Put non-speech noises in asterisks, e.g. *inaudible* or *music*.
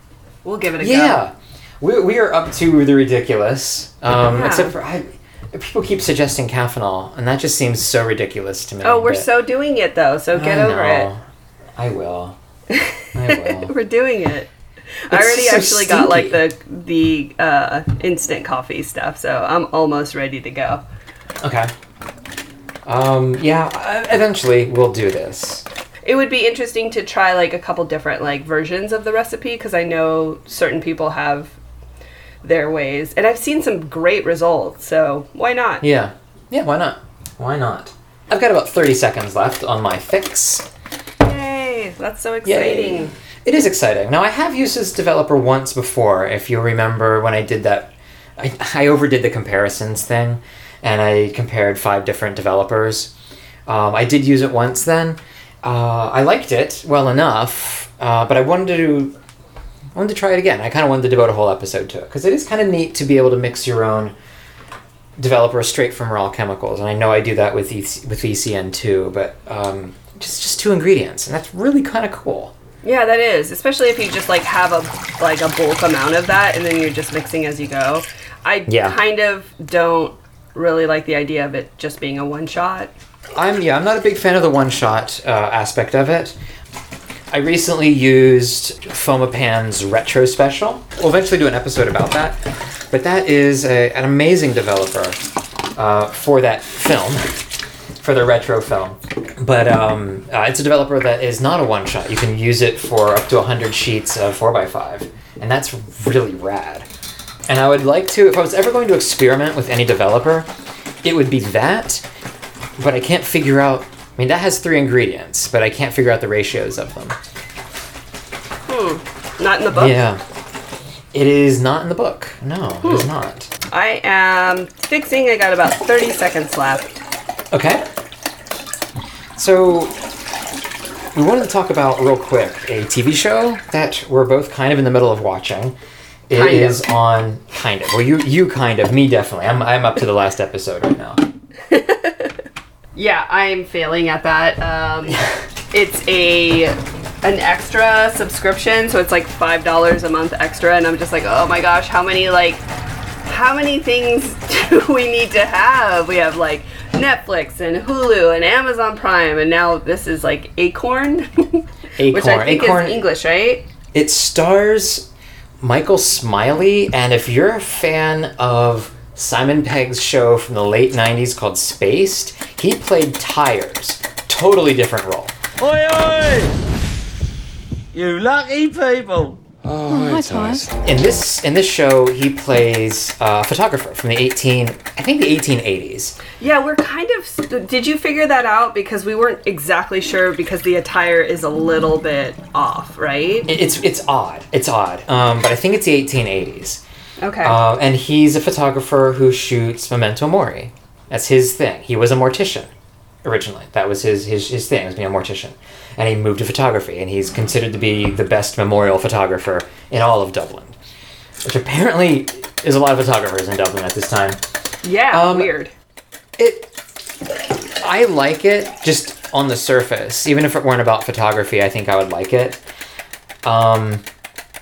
We'll give it a go. Yeah, we, we are up to the ridiculous. Um, Yeah. Except for I, people keep suggesting Caffenol, and that just seems so ridiculous to me. Oh, we're but so doing it though, so get over know. I will. I *laughs* will. We're doing it. I already so actually got like the the uh, instant coffee stuff, so I'm almost ready to go. Okay. Um, yeah, eventually we'll do this. It would be interesting to try like a couple different like versions of the recipe because I know certain people have their ways, and I've seen some great results. So why not? Yeah. Yeah, why not? Why not? I've got about 30 seconds left on my fix. Yay! That's so exciting. It is exciting. Now, I have used this developer once before, if you remember when I did that. I, I overdid the comparisons thing, and I compared five different developers. Um, I did use it once then. Uh, I liked it well enough, uh, but I wanted to. I wanted to try it again. I kind of wanted to devote a whole episode to it because it is kind of neat to be able to mix your own developer straight from raw chemicals, and I know I do that with EC, with ECN-2. But um, just just two ingredients, and that's really kind of cool. Yeah, that is. Especially if you just like have a like a bulk amount of that and then you're just mixing as you go. I Yeah. kind of don't really like the idea of it just being a one shot. I'm yeah, I'm not a big fan of the one shot uh, aspect of it. I recently used Fomapan's Retro Special. We'll eventually do an episode about that, but that is a, an amazing developer uh, for that film, *laughs* for the retro film. But um, uh, it's a developer that is not a one shot. You can use it for up to 100 sheets of 4x5, and that's really rad. And I would like to, if I was ever going to experiment with any developer, it would be that, but I can't figure out. I mean, that has three ingredients, but I can't figure out the ratios of them. Hmm. Not in the book. Yeah. It is not in the book. No, it is not. I am fixing. I got about 30 seconds left. Okay. So, we wanted to talk about real quick a TV show that we're both kind of in the middle of watching. It Kind of. on kind of. Well, you you kind of. Me definitely. I'm I'm up to the last episode right now. *laughs* Yeah, I'm failing at that. Um, *laughs* it's a an extra subscription, so it's like five dollars a month extra, and I'm just like, oh my gosh, how many like, how many things *laughs* do we need to have? We have like Netflix and Hulu and Amazon Prime, and now this is like Acorn, *laughs* which I think Acorn- is English, right? It stars Michael Smiley, and if you're a fan of Simon Pegg's show from the late 90s called Spaced, he played Tyres. Totally different role. Oi, oi! You lucky people! Oh, hi, Thomas. In this in this show, he plays a photographer from the 18 I think the 1880s. Yeah, we're kind of. Did you figure that out? Because we weren't exactly sure because the attire is a little bit off, right? It- It's it's odd. It's odd. Um, but I think it's the 1880s. Okay. Uh, and he's a photographer who shoots memento mori. That's his thing. He was a mortician originally. That was his his, his thing, was being a mortician. And he moved to photography, and he's considered to be the best memorial photographer in all of Dublin. Which apparently is a lot of photographers in Dublin at this time. yeah, um, weird. It I like it just on the surface. Even if it weren't about photography, I think I would like it. Um